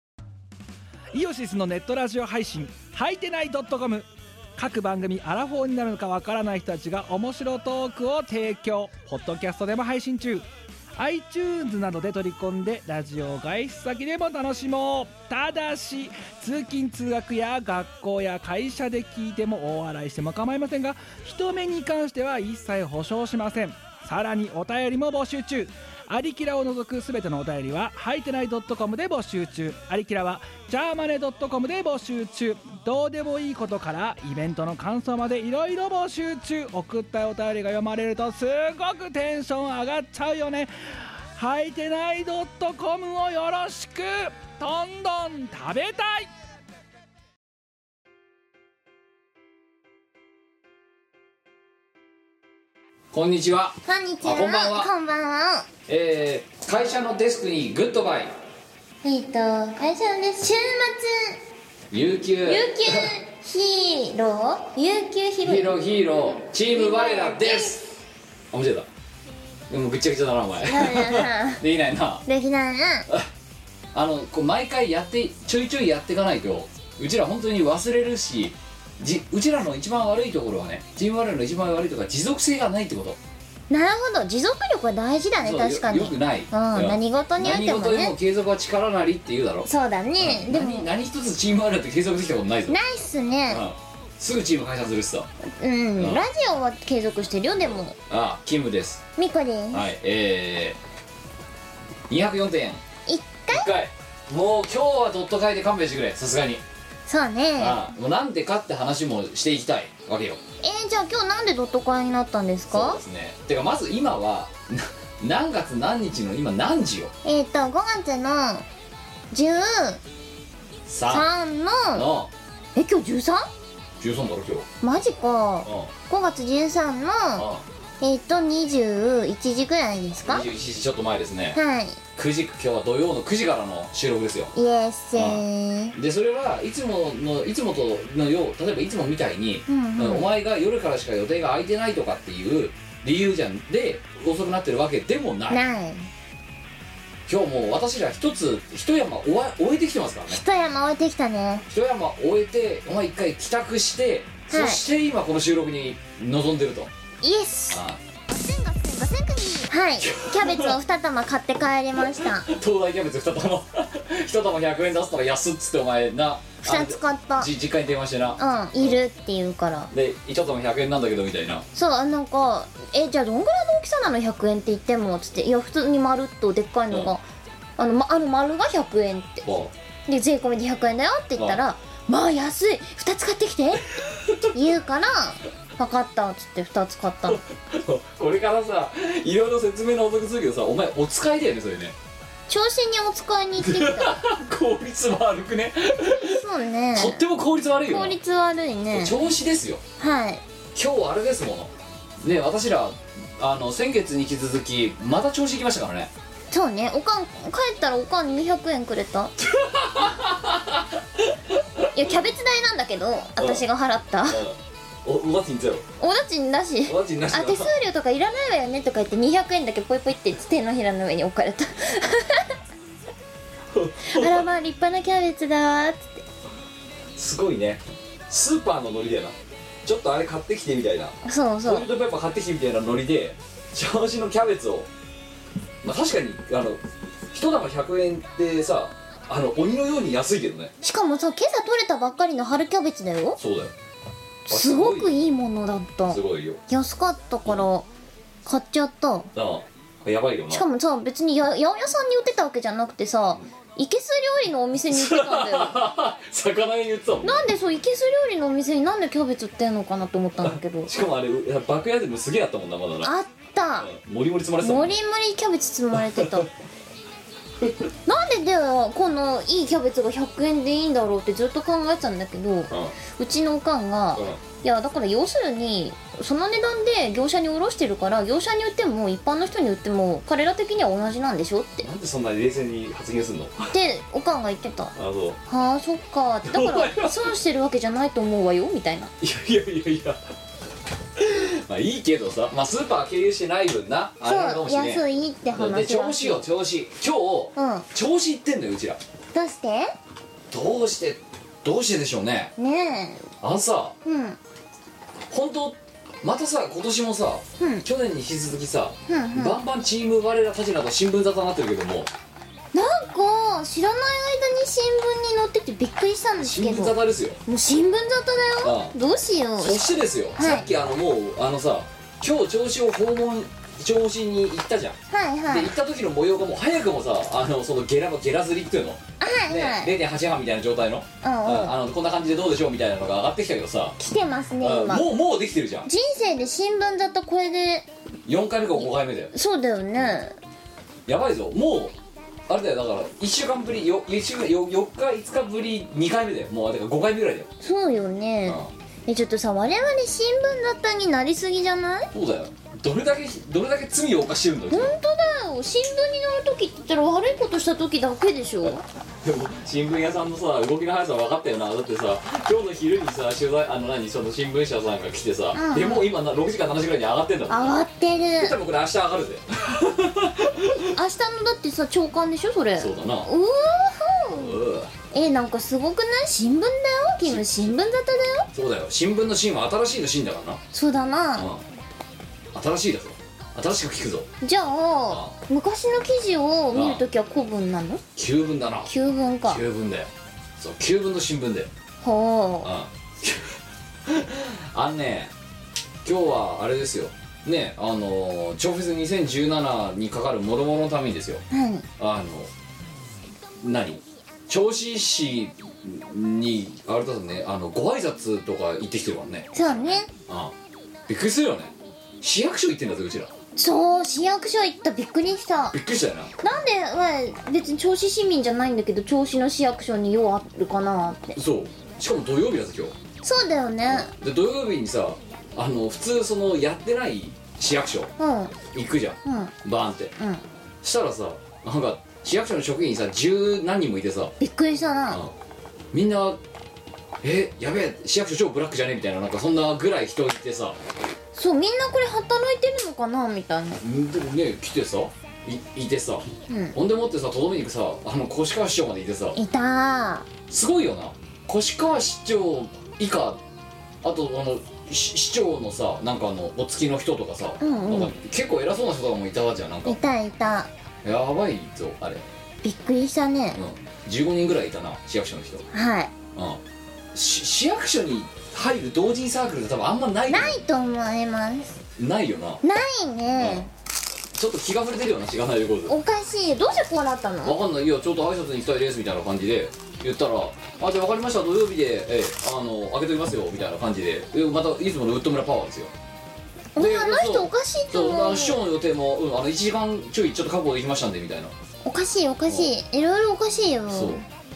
イオシスのネットラジオ配信「はいてない .com」各番組アラフォーになるのかわからない人たちが面白トークを提供ポッドキャストでも配信中 iTunes などで取り込んでラジオを外出先でも楽しもうただし通勤通学や学校や会社で聞いても大笑いしても構いませんが人目に関しては一切保証しませんさらにお便りも募集中アリキラを除くすべてのお便りは、はいてない .com で募集中。アリキラは、ジャーマネ .com で募集中。どうでもいいことから、イベントの感想までいろいろ募集中。送ったお便りが読まれると、すごくテンション上がっちゃうよね。はいてない .com をよろしくどんどん食べたいこんにちは、こんにちはあこんばんはこんばんはえー会社のデスクにグッドバイえっ、と会社のね週末有給有給ヒーロー有給ヒヒーローヒーローチーム我らですあ面白いだでもぐっちゃぐちゃだなお前だなできないな できないなあのこう毎回やってちょいちょいやっていかないとうちら本当に忘れるしじうちらの一番悪いところはねチーム我らの一番悪いところは持続性がないってことなるほど持続力は大事だねそう確かによよくない、うん何事にあってもね何事にも継続は力なりって言うだろそうだね、でも何何一つチーム我らって継続できたことないぞないっすねうんすぐチーム解散するしさうん、うんラジオは継続してるよでもあキムですみこです、はいえー、204点一回1回もう今日はドット会で勘弁してくれさすがに、そうねああもうなんでかって話もしていきたいわけよえー、じゃあ今日なんでドット会になったんですそうかですねてかまず今はな何月何日の今何時よえっ、と5月の3 13ののえ今日 13? 13だろ今日マジかうん5月13のえっ、と21時ぐらいですかうん21時ちょっと前ですねはい9時今日は土曜の9時からの収録ですよイエスーでそれはいつものいつもとのよう例えばいつもみたいに、うんうんお前が夜からしか予定が空いてないとかっていう理由じゃんで遅くなってるわけでもないない今日もう私ら一つ一山終わ終えてきてますからね一山置いてきたね一山終えてお前一回帰宅して、はいそして今この収録に臨んでるとイエスあはいキャベツを2玉買って帰りましたあ東大キャベツ2玉 一玉100円出すたら安っつってお前な2つ買ったじ実家に電話してな、うんいるって言うからで一玉100円なんだけどみたいなそうあなんか「えじゃあどんぐらいの大きさなの100円って言っても」つって「いや普通にまるっとでっかいのが、うんあのま、あの丸が100円」ってこうで税込みで100円だよって言ったら「まあ安い2つ買ってきて」って言うから「分かった」っつって2つ買ったのこれからさいろいろ説明のお得するけどさお前お使いだよねそれね調子にお使いに行ってきた 効率悪くねそうねとっても効率悪いよ効な率悪いね調子ですよはい今日あれですものね私らあの先月に引き続きまた調子いきましたからねそうねおかん帰ったらおかんに200円くれ たいやキャベツ代なんだけど私が払ったおマジンゼロおだちんだしマジンなあ手数料とかいらないわよねとか言って200円だけポイポイって手のひらの上に置か れたあらまあ立派なキャベツだわっつってすごいねスーパーのノリだよなちょっとあれ買ってきてみたいなそうそトイうレットペーパー買ってきてみたいなノリで調子のキャベツをまあ確かにあの一玉100円ってさあの鬼のように安いけどねしかもさ今朝取れたばっかりの春キャベツだよそうだよあすごくいいものだったすごいよ安かったから買っちゃったああやばいよなしかもさ別にや八百屋さんに売ってたわけじゃなくてさいけす料理のお店に売ってたんだ よ 魚屋に言ってたもんなんでそういけす料理のお店になんでキャベツ売ってんのかなと思ったんだけ どしかもあれういや爆屋でもすげえあったもんなまだなあったもりもり積まれてたももんりもりキャベツ積まれてたなんでではこのいいキャベツが100円でいいんだろうってずっと考えてたんだけどうんうんうちのおかんが、いやだから要するにその値段で業者に卸してるから業者に売っても一般の人に売っても彼ら的には同じなんでしょってなんでそんなに冷静に発言すんのあでおかんが言ってたはそうあそっかってだから損してるわけじゃないと思うわよみたいないやいやいやいやまあいいけどさまあスーパー経由してない分なあれかそもうしれん安いってで話調らし子いよ調子今日うん調子いってんだようちらどうしてどうしてどうしてでしょうねねあのさえうん本当またさ今年もさうん去年に引き続きさ、うんうんバンバンチーム我らたちなんか新聞沙汰になってるけどもなんか知らない間に新聞に載っててびっくりしたんです新け聞ど沙汰ですよもう新聞沙汰だよああどうしようそしてですよ、はいさっきあのもうあのさ今日調子を訪問調子に行ったじゃん、はいはいで行った時の模様がもう早くもさあのそのゲラゲラ釣りっていうの、はいはねい、 0.8半みたいな状態の、うんうんあのこんな感じでどうでしょうみたいなのが上がってきたけどさ、来てますねうん今もうもうできてるじゃん人生で新聞沙汰これで4回目か5回目だよそうだよねやばいぞもうあれだよだから1週間ぶりよ1週間よ4日5日ぶり2回目だよもうあれか5回目ぐらいだよ、そうよねえちょっとさ我々新聞沙汰になりすぎじゃないうんそうだよどれだけどれだけ罪を犯してるんだよ本当だよ新聞に載る時って言ったら悪いことした時だけでしょでも新聞屋さんのさ動きの速さ分かったよなだってさ今日の昼にさ取材あの何その新聞社さんが来てさ、うんでもう今な6時間7時ぐらいに上がってんだもん上がってで多 る分これ明日上がるぜ明日のだってさ朝刊でしょそれそうだなうおーうんえなんかすごくない新聞だよキム新聞沙汰だよそうだよ新聞のシーンは新しいのシーンだからそうだなな、うん、新しいだぞ新しく聞くぞじゃああ昔の記事を見るときは古文なの9分だな旧文か9分だよそう9分の新聞だよほうん あのね今日はあれですよねあの「超フェス2017」にかかる諸々のためにですよう何あの何銚子市にあれだとねあのご挨拶とか行ってきてるからねそうねあびっくりするよね市役所行ってんだぜうちらそう市役所行ったびっくりしたびっくりしたよななんで、まあ、別に銚子市民じゃないんだけど銚子の市役所に用あるかなってそうしかも土曜日だぜ今そうだよね日で土曜日にさあの普通そのやってない市役所うんうん行くじゃんうんバーンってしたらさなんか市役所の職員さ十何人もいてさびっくりしたなみんな「えやべえ市役所超ブラックじゃね?」みたいななんかそんなぐらい人いてさそうみんなこれ働いてるのかなみたいなんでもね来てさいいてさうんほんでもってさとどめにさあの越川市長までいてさいたーすごいよな越川市長以下あとあのし市長のさなんかあのお付きの人とかさ、うんうんなんか結構偉そうな人とかもいたじゃんなんかいたいたやばいぞあれ、うびっくりしたねん、15人ぐらいいたな市役所の人はいうん、し市役所に入る同人サークルって多分あんまないないと思いますないよな、ないね、ちょっと気が触れてるような知らないレコードおかしいどうしてこうなったのわかんないいやちょっと挨拶に行きたいですみたいな感じで言ったら「あじゃあ分かりました土曜日で、ええ、あの開けときますよ」みたいな感じででまたいつものウッド村パワーですよお前であの人おかしいそとうあ思のう市長の予定も、うん、あの1時間ちょいちょっと確保できましたんでみたいな、おかしいおかしいいろいろおかしいよそう